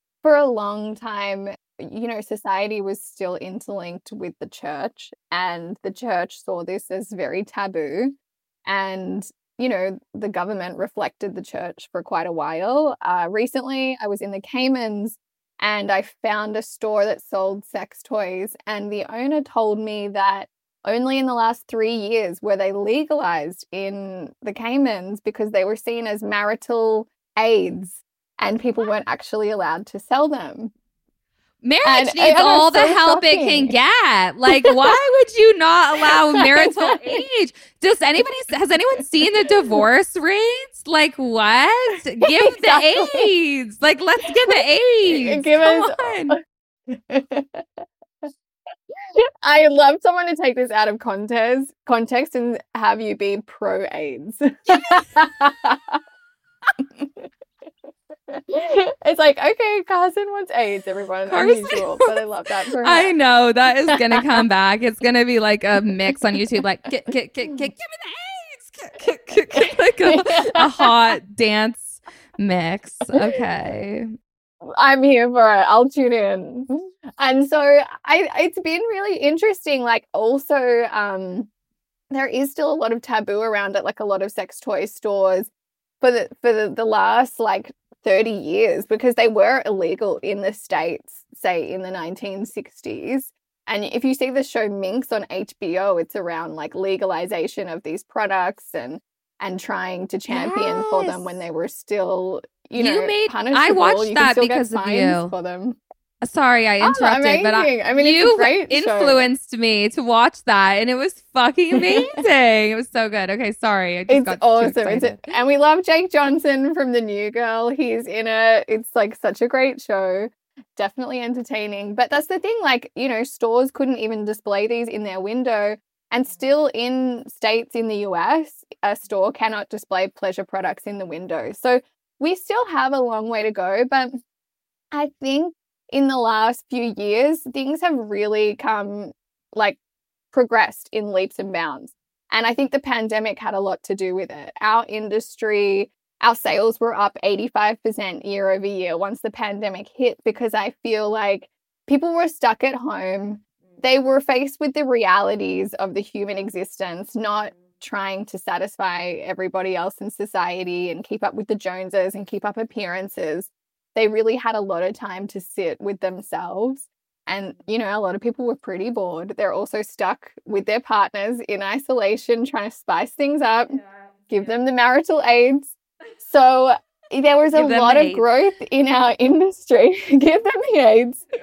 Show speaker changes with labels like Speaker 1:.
Speaker 1: for a long time, you know, society was still interlinked with the church, and the church saw this as very taboo. And, you know, the government reflected the church for quite a while. Uh, recently, I was in the Caymans and I found a store that sold sex toys, and the owner told me that only in the last three years were they legalized in the Caymans because they were seen as marital aids and people weren't actually allowed to sell them.
Speaker 2: Marriage
Speaker 1: And-
Speaker 2: needs
Speaker 1: and
Speaker 2: all the
Speaker 1: so
Speaker 2: help it can get. Like, why would you not allow marital age? Does anybody has anyone seen the divorce rates? Like, what? Give
Speaker 1: Exactly.
Speaker 2: the AIDS. Like, let's give the AIDS.
Speaker 1: Give
Speaker 2: Come
Speaker 1: us-
Speaker 2: on.
Speaker 1: I love someone to take this out of context context and have you be pro AIDS. it's like, okay, Karsen wants AIDS, everyone.
Speaker 2: Karsen
Speaker 1: Unusual, but I love that for.
Speaker 2: I know that is gonna come back. It's gonna be like a mix on YouTube, like get get get get give me the AIDS, get, get, get, get, like a, a hot dance mix. Okay.
Speaker 1: I'm here for it. I'll tune in. And so I it's been really interesting. Like also um there is still a lot of taboo around it, like a lot of sex toy stores for the for the, the last like 30 years because they were illegal in the States, say in the 1960s. And if you see the show Minx on HBO, it's around like legalization of these products and and trying to champion for them when they were still, you,
Speaker 2: You
Speaker 1: know,
Speaker 2: made- I watched
Speaker 1: You
Speaker 2: that because of you.
Speaker 1: For them.
Speaker 2: Uh, sorry, I
Speaker 1: Oh,
Speaker 2: interrupted, but I,
Speaker 1: I mean,
Speaker 2: you
Speaker 1: great show.
Speaker 2: influenced me to watch that, and it was fucking amazing. it was so good. Okay, sorry,
Speaker 1: It's awesome. It's
Speaker 2: excited.
Speaker 1: and we love Jake Johnson from The New Girl. He's in it. It's like such a great show. Definitely entertaining. But that's the thing, like, you know, stores couldn't even display these in their window. And still in states in the US, a store cannot display pleasure products in the window. So we still have a long way to go. But I think in the last few years, things have really come like progressed in leaps and bounds. And I think the pandemic had a lot to do with it. Our industry, our sales were up 85% year over year once the pandemic hit because I feel like people were stuck at home. Mm. They were faced with the realities of the human existence, not mm. Trying to satisfy everybody else in society and keep up with the Joneses and keep up appearances. They really had a lot of time to sit with themselves. And, you know, a lot of people were pretty bored. They're also stuck with their partners in isolation, trying to spice things up, give them the marital aids. So eh, there was a lot
Speaker 2: the
Speaker 1: of
Speaker 2: AIDS.
Speaker 1: growth in our industry. give them the aids.